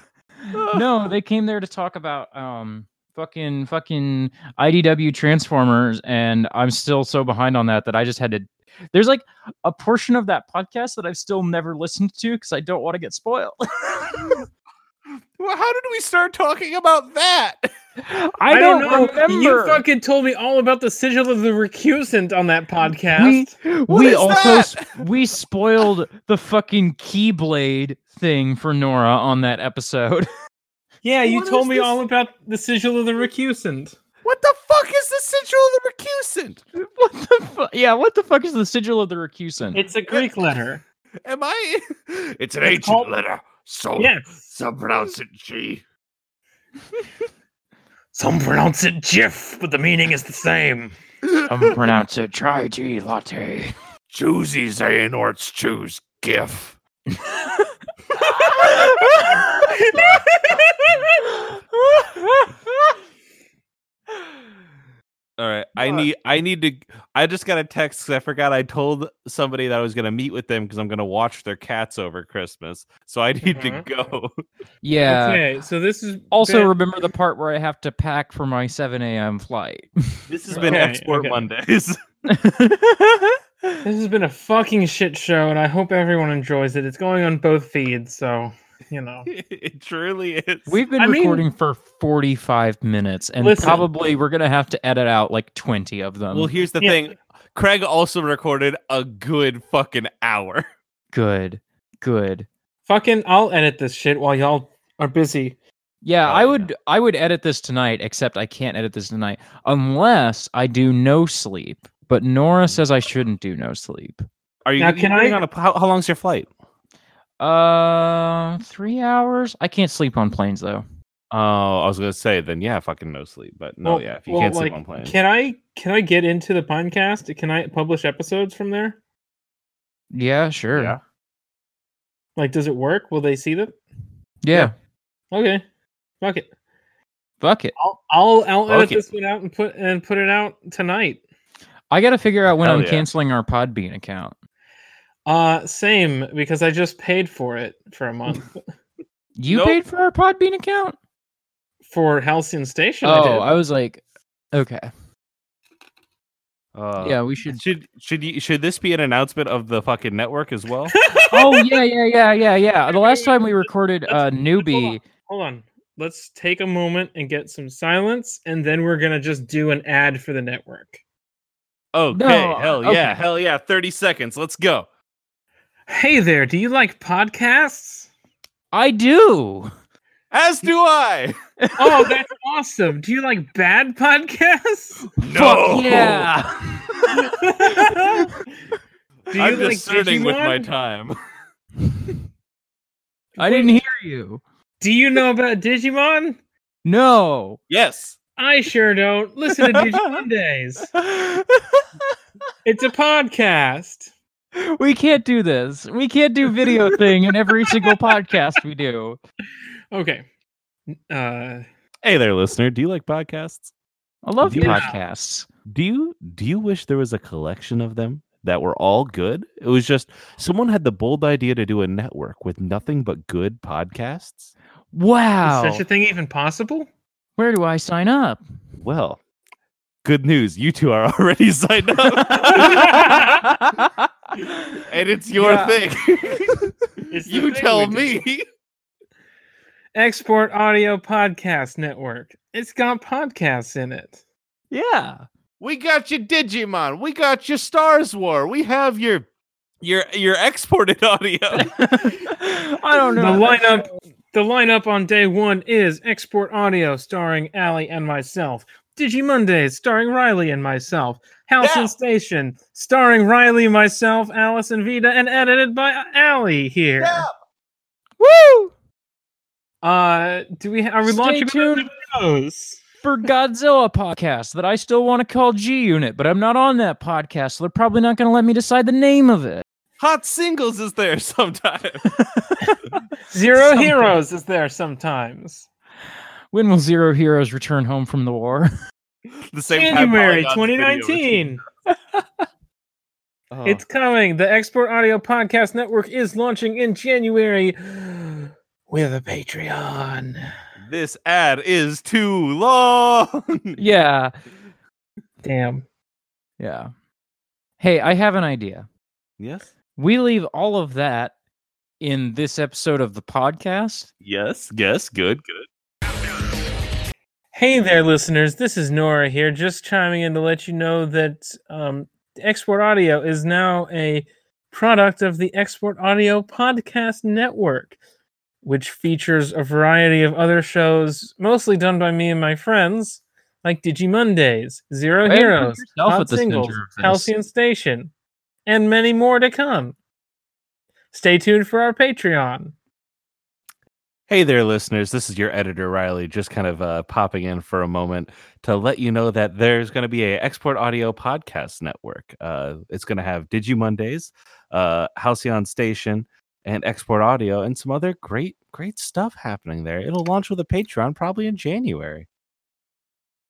no, they came there to talk about um fucking fucking IDW Transformers and I'm still so behind on that that I just had to There's like a portion of that podcast that I've still never listened to cuz I don't want to get spoiled. Well, how did we start talking about that? I, I don't, know. remember. You fucking told me all about the sigil of the recusant on that podcast. We- What we is also that? s- we spoiled the fucking keyblade thing for Nora on that episode. yeah, you What told is me this? all about the sigil of the recusant. What the fuck is the Sigil of the Recusant? what the fu- yeah, what the fuck is the sigil of the recusant? It's a Greek letter. Am I? It's an ancient called- letter. So Yes. so pronounce it G. Some pronounce it Jif, but the meaning is the same. I'm pronounce it tri G latte. Choosy Xehanorts choose GIF. All right, I need I need to I just got a text 'cause I forgot I told somebody that I was going to meet with them cuz I'm going to watch their cats over Christmas. So I need Mhm. Mm-hmm. to go. Yeah. okay, so this is Also, been- remember the part where I have to pack for my 7 a.m. flight. This has been Okay, Export okay. Mondays. This has been a fucking shit show, and I hope everyone enjoys it. It's going on both feeds, so you know. it truly is. We've been I mean- recording for 45 minutes, and Listen. probably we're going to have to edit out like 20 of them. Well, here's the yeah. thing. Craig also recorded a good fucking hour. good. Good. Fucking, I'll edit this shit while y'all are busy. Yeah, Oh, I yeah. would I would edit this tonight, except I can't edit this tonight unless I do no sleep. But Mm. Nora says I shouldn't do no sleep. Are you? Now, gonna be can going I- On a, how, how long's your flight? Uh, three hours. I can't sleep on planes though. Oh, I was gonna say then. Yeah, fucking no sleep. But no, Well- yeah, if you well, can't sleep like, on plane, Can I can I get into the podcast? Can I publish episodes from there? Yeah, sure. Yeah. Yeah. Like, does it work? Will they see them? Okay, fuck it. Fuck it. I'll I'll, I'll edit Fuck it. this one out and put and put it out tonight. I gotta figure out when Hell I'm yeah. canceling our Podbean account. Uh, same because I just paid for it for a month You Nope. paid for our Podbean account? for Halcyon Station. I Oh, did. I, was like, okay, Uh, yeah, we should. Should should you, should this be an announcement of the fucking network as well? oh yeah, yeah, yeah, yeah, yeah. The last time we recorded uh, newbie, Hold on. Let's take a moment and get some silence, and then we're gonna just do an ad for the network. Okay, No, hell okay. yeah, hell yeah. Thirty seconds. Let's go. Hey there, do you like podcasts? I do. As do I. Oh, that's awesome. Do you like bad podcasts? No. Fuck yeah. do you I'm like discerning with my Digimon? time. I didn't hear you. Do you know about Digimon? No. Yes. I sure don't. Listen to Digimon Days. It's a podcast. We can't do this. We can't do video thing in every single podcast we do. Okay. Uh Hey there, listener. Do you like podcasts? I love Yeah. podcasts. Do you do you wish there was a collection of them that were all good? It was just someone had the bold idea to do a network with nothing but good podcasts. Wow. is such a thing even possible? Where do I sign up? Well, good news, you two are already signed up. I and it's your Yeah. thing. It's the you thing tell we do. me. Export Audio Podcast Network. It's got podcasts in it. Yeah. We got your Digimon. We got your Stars War. We have your Your your exported audio. I don't The know. lineup, the lineup on day one is Export Audio, starring Allie and myself. Digi Mondays, starring Riley and myself. House Yeah. and Station, starring Riley, myself, Alice and Vita, and edited by Allie here. Woo! Uh, do we? Are we Stay launching tuned. those? For Godzilla podcast that I still want to call G Unit, but I'm not on that podcast, so they're probably not going to let me decide the name of it. Hot singles is there sometimes. Zero Something. Heroes is there sometimes. When will Zero Heroes return home from the war? The same time January Polygon's video was- 2019. Oh. It's coming. The Export Audio Podcast Network is launching in January with a Patreon. Oh, this ad is too long. yeah. Damn. Yeah. Hey, I have an idea. yes. We leave all of that in this episode of the podcast. Yes. Yes. Good. Good. Hey there, listeners. This is Nora here, just chiming in to let you know that um, Export Audio is now a product of the Export Audio Podcast Network, which features a variety of other shows, mostly done by me and my friends, like Digi Mondays, Zero Hey, put Heroes, yourself Hot at the Singles, center of this. Halcyon Station, and many more to come. Stay tuned for our Patreon. Hey there, listeners. This is your editor Riley, just kind of uh, popping in for a moment to let you know that there's going to be a Export Audio Podcast Network. Uh, it's going to have Digi Mondays, uh, Halcyon Station, and Export Audio, and some other great, great stuff happening there. It'll launch with a Patreon probably in January.